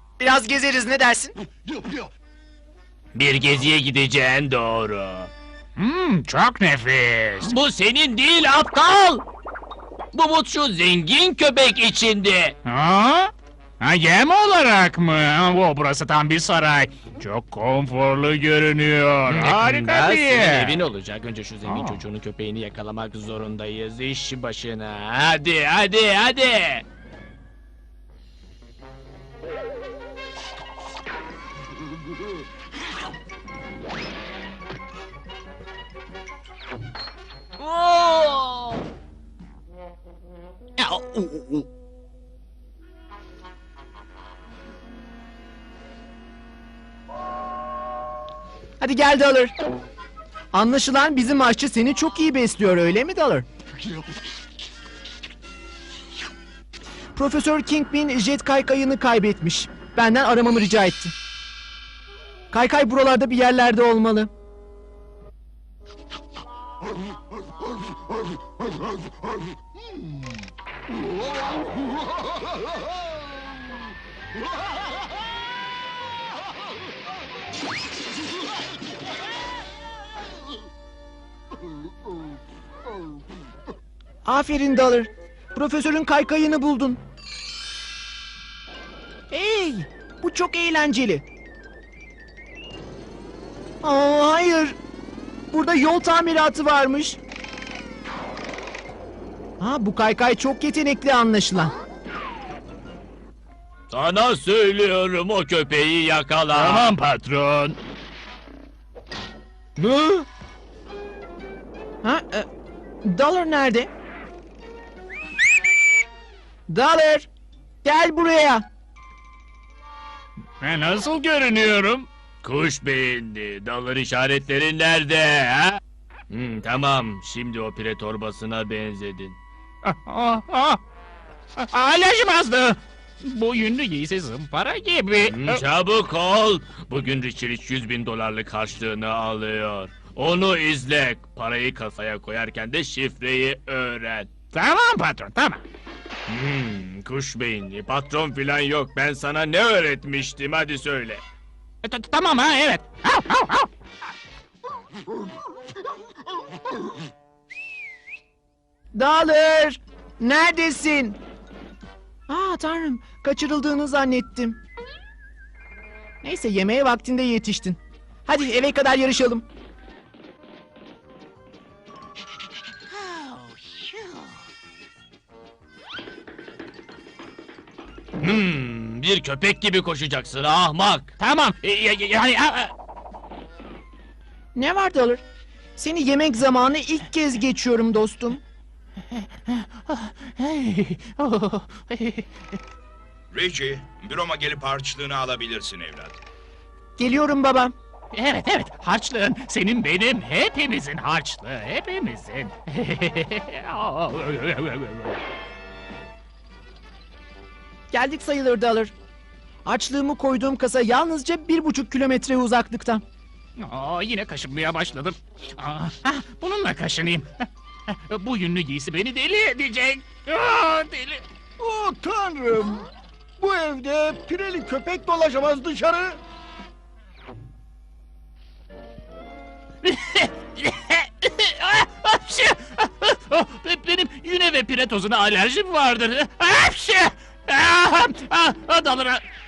Biraz gezeriz ne dersin? Bir geziye gideceğin doğru. Hmm, çok nefis. Bu senin değil aptal. Bu but şu zengin köpek içindi. Ha? Ha, yem olarak mı? O burası tam bir saray. Çok konforlu görünüyor. Harika Yakında bir senin yer. evin olacak. Önce şu zengin Aa. çocuğunun köpeğini yakalamak zorundayız. İş başına. Hadi hadi hadi. Oo! Ya, Hadi gel Dalır. Anlaşılan bizim aşçı seni çok iyi besliyor öyle mi Dalır? Profesör Kingpin jet kaykayını kaybetmiş. Benden aramamı rica etti. Kaykay buralarda bir yerlerde olmalı. Aferin Dalır. Profesörün kaykayını buldun. Hey, bu çok eğlenceli. Aa, hayır. Burada yol tamiratı varmış. Ha, bu kaykay çok yetenekli anlaşılan. Sana söylüyorum o köpeği yakala. Tamam patron. Ne? Ha, e, Dollar nerede? Dollar, gel buraya. Ben nasıl görünüyorum? Kuş beyindi. Dalır işaretleri nerede? Ha? Hmm, tamam. Şimdi o pire torbasına benzedin. Ah, ah, ah. Alerjim azdı. Bu yünlü giysi zımpara gibi. Hmm, çabuk ol. Bugün Richard 100 bin dolarlık harçlığını alıyor. Onu izle. Parayı kasaya koyarken de şifreyi öğren. Tamam patron tamam. Hmm, kuş beyinli. Patron filan yok. Ben sana ne öğretmiştim? Hadi söyle. E, ta- Tamam ha evet. Au, au, au. Dollar, neredesin? Aa tanrım, kaçırıldığını zannettim. Neyse yemeğe vaktinde yetiştin. Hadi eve kadar yarışalım. Hmm, bir köpek gibi koşacaksın ahmak. Tamam. e, ya- ya- Yani a- a- Ne var Dollar? Seni yemek zamanı ilk kez geçiyorum dostum. Richie, büroma gelip harçlığını alabilirsin evlat. Geliyorum babam. Evet evet harçlığın senin benim hepimizin harçlığı hepimizin. Geldik sayılır Dollar. Açlığımı koyduğum kasa yalnızca bir buçuk kilometre uzaklıkta. Aa, yine kaşınmaya başladım. Aa, hah, bununla kaşınayım. Bu yünlü giysi beni deli edecek. Aa, deli. Oh tanrım! Bu evde pireli köpek dolaşamaz dışarı. Hapşi! Oh, Benim yüne ve pire tozuna alerjim vardır. Hapşi! Ah, ah, ah, Dallara.